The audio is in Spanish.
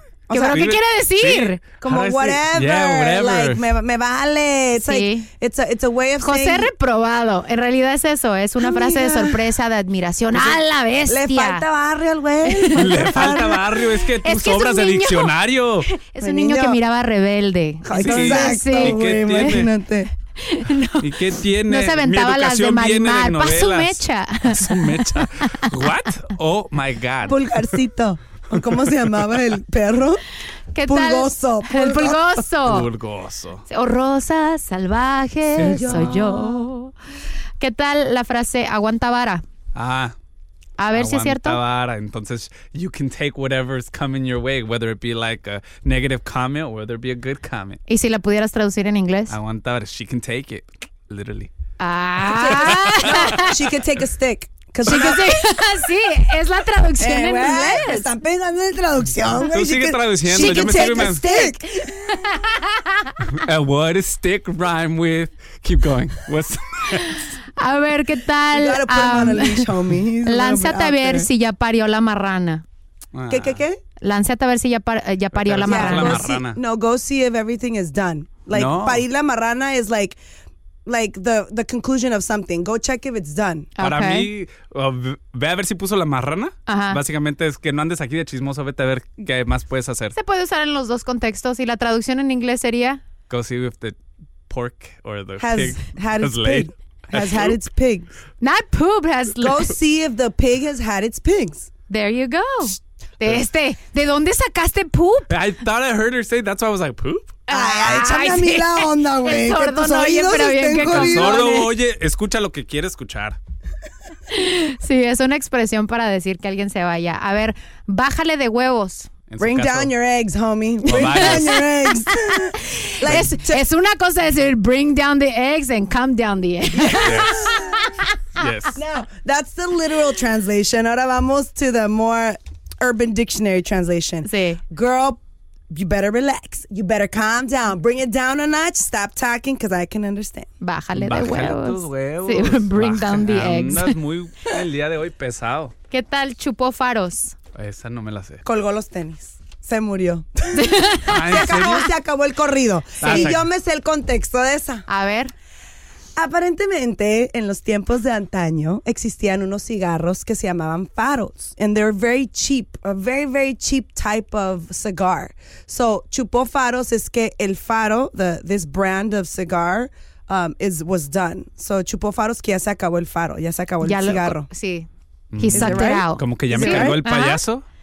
O sea, ¿Pero qué quiere decir? Sí. Como Ahora sí. whatever, Yeah, whatever. like me, me vale. It's like it's a it's a way of José saying reprobado. En realidad es eso, es una frase de Amiga. sorpresa, de admiración. ¡A la bestia! Le falta barrio al güey. Le falta barrio, es que tú que es un sobras de niño. diccionario. Es un niño, que miraba rebelde. Entonces, Exacto, sí. güey, ¿Y qué tiene? imagínate. ¿Y qué tiene? No se aventaba Mi las de educación viene Marimar. de Paso novelas. mecha. Paso mecha. What? Oh my God. Pulgarcito. ¿O ¿Cómo se llamaba el perro? ¿Qué Pulgoso, tal? El pulgoso. Pulgoso. O rosa salvaje Sí, yo. soy yo. ¿Qué tal la frase aguanta vara? Ah. A ver si es cierto. aguanta vara. Entonces, you can take whatever's coming your way, whether it be like a negative comment or whether it be a good comment. ¿Y si la pudieras traducir en inglés? Aguanta vara. She can take it. Literally. Ah. She could take a stick. Sí, que sí. Sí, es la traducción Eh, en güey, me inglés. están pensando en traducción, güey. Tú She sigue could- traduciendo, she yo could me sigo take a imaginando. stick. And what does stick rhyme with? Keep going. What's A ver, ¿qué You tal? gotta put him on a Am, leash, homie. He's a little lánzate bit a out ver there. si ya parió la marrana. ¿Qué, qué, qué? Lánzate a ver si ya, par- eh, ya parió la Pero Yeah, la go marrana. see- marrana. no, go see if everything is done. Like No. parir la marrana is like like the the conclusion of something. Go check if it's done. Para Ok. mí, uh, ve- ve a ver si puso la marrana. Ajá. Básicamente es que no andes aquí de chismoso, vete a ver qué más puedes hacer. Se puede usar en los dos contextos y la traducción en inglés sería Go see if the pork or the Has pig had has its laid. pig. Has had its pigs. not poop has Go see if the pig has had its pigs. There you go. De este, ¿de dónde sacaste poop? I thought I heard her say that's why I was like, poop. Ay, échame a Ay, mí sí. la onda, güey. El que sordo tus no oye, oídos pero bien estén que jodidos. Sordo, oye, escucha lo que quiere escuchar. Sí, es una expresión para decir que alguien se vaya. A ver, bájale de huevos. En su Bring caso. Oh, down your eggs, homie. Bring down varios. your eggs. Like, Es, es una cosa decir bring down the eggs and calm down the eggs. Yes. no, that's the literal translation. Ahora vamos to the more urban dictionary translation. Sí. Girl, you better relax. You better calm down. Bring it down a notch. Stop talking because I can understand. Bájale, de Bájale huevos. tus huevos. Sí, bring down Baja- the eggs. Andas muy el día de hoy pesado. ¿Qué tal chupó faros? Esa no me la sé. Colgó los tenis. Se murió. Ah, Se ¿en serio? acabó, se acabó el corrido. Ah, Y se- yo me sé el contexto de esa. A ver, Aparentemente, en los tiempos de antaño existían unos cigarros que se llamaban faros, and they're very cheap, a very very cheap type of cigar. So, chupó faros es que el faro, the this brand of cigar um, is was done. So, chupó faros que ya se acabó el faro, ya se acabó el ya lo- cigarro. Sí. Mm. He Is it sucked it right? out. Como que ya Is me it cargó el right? Ajá. payaso.